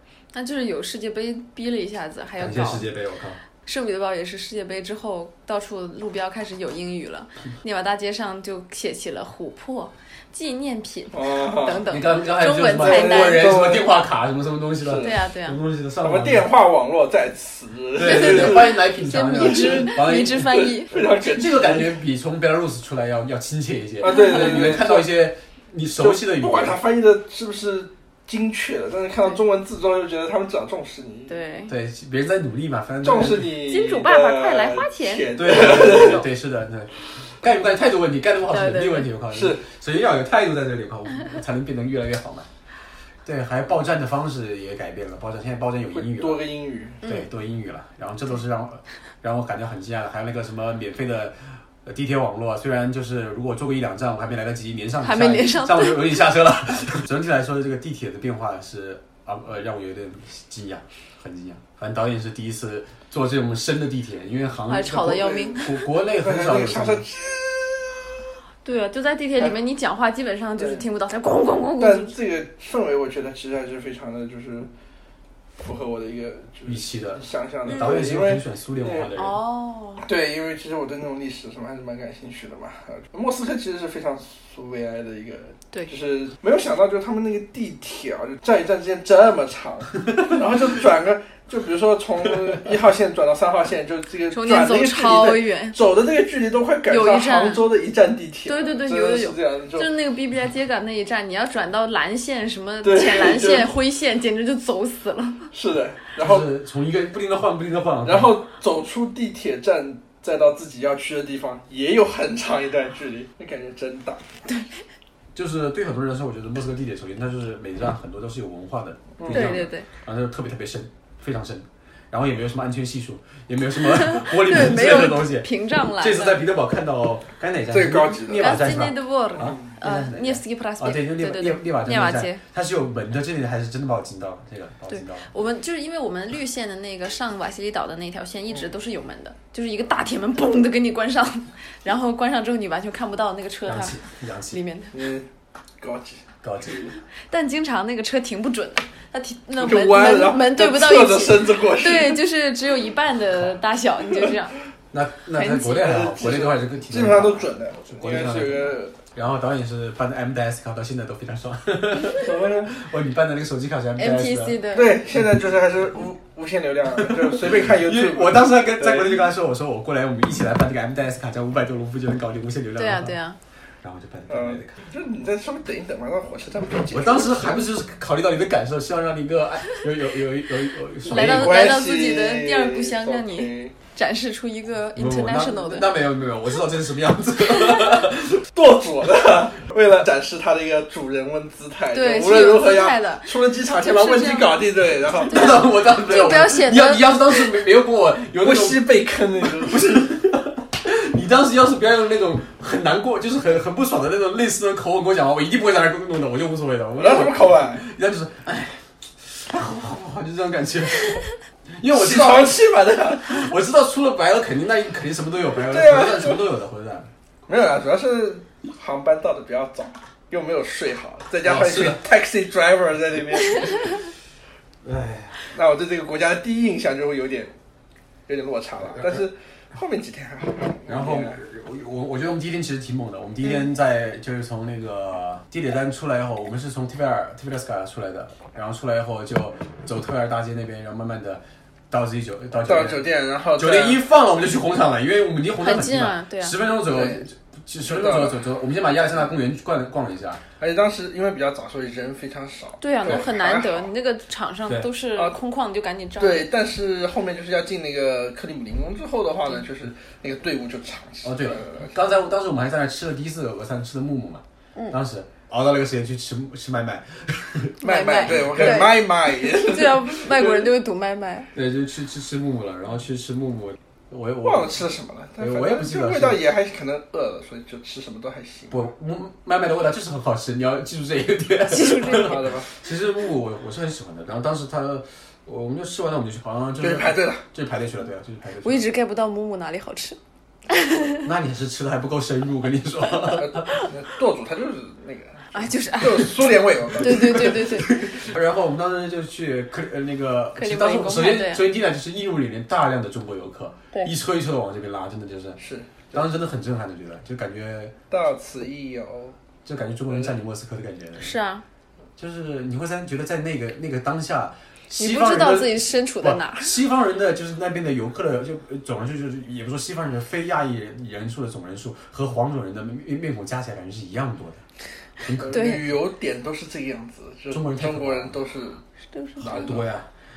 那就是有世界杯逼了一下子，还要感谢搞世界杯，我靠！圣彼得堡也是世界杯之后，到处路标开始有英语了，涅瓦大街上就写起了琥珀纪念品哦，等等你。刚刚才中文什么菜中单国人什么电话卡什么什么东西了，是对呀、对呀、啊什么东西的上啊什网么电话网络在此，对对对，欢迎来品尝。先迷之王迷爷之 翻 译，非常简直这个感觉比从 Belarus 出来要要亲切一些啊对对对你能看到一些你熟悉的语不管他言。翻译的是不是精确的，但是看到中文字之后就觉得他们只要重视你，对，对，别人在努力嘛，反正重视你的。金主爸爸快来花钱对对对对对，是的，对。干不干态度问题，干得不好是能力问题。我靠，是，首先要有态度在这里，我靠，我才能变得越来越好嘛。对，还报站的方式也改变了，报站现在报站有英会语了，多个英语，对，嗯多英语了。然后这都是让我 让我感觉很惊讶的，还有那个什么免费的。呃地铁网络虽然就是如果坐个一两站，我还没来得及连上，还没连上这样我就有点下车了。 整体来说，这个地铁的变化是啊呃让我有点惊讶，很惊讶。反正导演是第一次坐这种深的地铁，因为杭还吵得要命。国国内很那少有个这刹种车。对啊，就在地铁里面，你讲话基本上就是对听不到，它咣咣咣但咣。这个氛围，我觉得其实还是非常的，就是符合我的一个就预是期的。想象的。导演是对，一因个很为喜欢苏联文化的人，哦，对，因为其实我对那种历史什么还是蛮感兴趣的嘛。呃莫斯科其实是非常苏维埃的一个，对就是没有想到，就是他们那个地铁啊，就站一站之间这么 长，然后就转个，就比如说从一号线转到三号线，就这个中转的间走一个距离超的。远，走的那个距离都快赶有一上站杭州的一站地铁了，对对对真有的有是有这样，就就是那个 B B 街港那一站，你要转到蓝线、什么对浅蓝对线、灰线，简直就走死了。是的。然后就是从一个不停的换，不停的换，然后走出地铁站，再到自己要去的地方，也有很长一段距离，那感觉真大。就是对很多人来说，我觉得莫斯科地啊铁首先它就是每一站很多都是有文化的，不一嗯对样的对对，然后就特别特别深，非常深。然后也没有什么安全系数，也没有什 么 玻璃对，门没之类的东有西。屏障栏的。这次在彼得堡看到该哪站？最高级的涅瓦站是吧 Гостиный？двор，啊呃涅瓦站，Невский проспект，哦，对，就涅对瓦对涅对，涅瓦涅瓦站街。，它是有门的，这里还是真的把我惊到了，这个把我对惊到了。我们就是因为我们绿线的那个上瓦西里岛的那条线一直都是有门的，就是一个大铁门嘣的给你关上， 然后关上之后你完全看不到那个车洋它气，洋里气，面的，嗯，高级，高级。但经常那个车停不准的，它停那就门弯了，然门后门对不到侧着一起，身子过去，对，就是只有一半的大小，你就这样。那那很在挤国内还好，基国内的话是更 基本上都。准的，应该是有个然后导演是办的 M 的 S 卡，到现在都非常爽。 什么呢？哦，你办的那个手机卡是 M 的 S 啊 MTC 的，对，现在就是还是无无限流量，就随便 看因为 YouTube。我当时还跟在国内就跟他说，我说我过来，我们一起来办这个 M 的 S 卡，只要五百多卢布就能搞定无限流量。对啊对。啊，然后我就办了 M 嗯 S 卡。，就你在上面等一等嘛，让火车站不 我当时还不是考虑到你的感受，希望让你一个哎有有有有有有爽来一点到来到自己的第二故乡让你你展示出一个不不那 international 的。那没有没有，我知道这是什么样子。 做作的， 为了展示他的一个主人翁姿态，对就无论如何是有姿态的要出了机场先把问题搞定，对，然后我当时没有，就不要显得你要你要是当时没没有跟我有那不种惜被坑的，不是你当时要是不要用那种很难过，就是很很不爽的那种类似的口吻跟我讲话，我一定不会在那儿弄的，我就无所谓的。我 我 拿什么啊口吻？然后就是哎，好好 好，就这种感觉。因为我知道小，气吧的，我知道除了白鹅，肯定那肯定什么都有，白鹅对啊火车站什么都有的火车站。没有啊，主要是航班到的比较早，又没有睡好，再加上哦一是个的 taxi driver 在里面， 哎，那我对这个国家的第一印象就会有点有点落差 了。但是后面几天还好，然后我我我觉得我们第一天其实挺猛的，我们第一天在就是从那个地铁站出来以后，我们是从 t 贝尔 t 贝尔斯卡出来的，然后出来以后就走特贝尔大街那边，然后慢慢的到自己酒到酒到店了酒店，然后酒店一放了，我们就去红场了，因为我们离红场很近近啊嘛，对啊十分钟左右对，十十分钟左右走走，我们先把亚历山大公园逛逛了一下，而且当时因为比较早，所以人非常少。对啊，那很难还 得，好你那个场上对都是啊空旷，你就赶紧照。对，，但是后面就是要进那个克里姆林宫之后的话嗯呢，就是那个队伍就呃长期。哦，对了，刚才当时我们还在那吃了第一次俄餐，吃的木木嘛，嗯当时熬到那个时间去吃吃麦麦，卖卖，卖对卖我看对卖卖，对啊，外国人都会读 麦麦。对，就去吃吃木木了，然后去吃木木，我我忘了吃了什么了，但哎反我也正不记就得味是道也还可能饿了，所以就吃什么都还行。不，木麦麦的味道就是很好吃，你要记住这一点。 记住这个，好的吧，其实木木我我是很喜欢的，然后当时他我我们就吃完了，我们就去，好像就就是是 排队了。就是排队去了，对啊，就是排队去了。我一直 get 不到木木哪里好吃。那你是吃的还不够深入，我跟你说。 呃那舵主他就是那个，啊，就是啊，就是苏联味，我 们对对对对对， 然后我们当时就去克呃那个，克里其实姆当林时宫首派对先首先第一点就是映入眼帘大量的中国游客，对一车一车的往这边拉，真的就是是当时真的很震撼的，觉得就感觉到此一游。就感觉中国人占领莫斯科的感觉，是啊，就是你会在觉得在那个那个当下，你西不方知人道的自己身处不在哪儿。 西方人的就是那边的游客的，就呃总人数就是也不说西方人非亚裔人数的总人数和黄种人的面面孔加起来感觉是一样多的，很可呃对旅游点都是这个样子，就是中国人太中国人可都是都是哪多呀。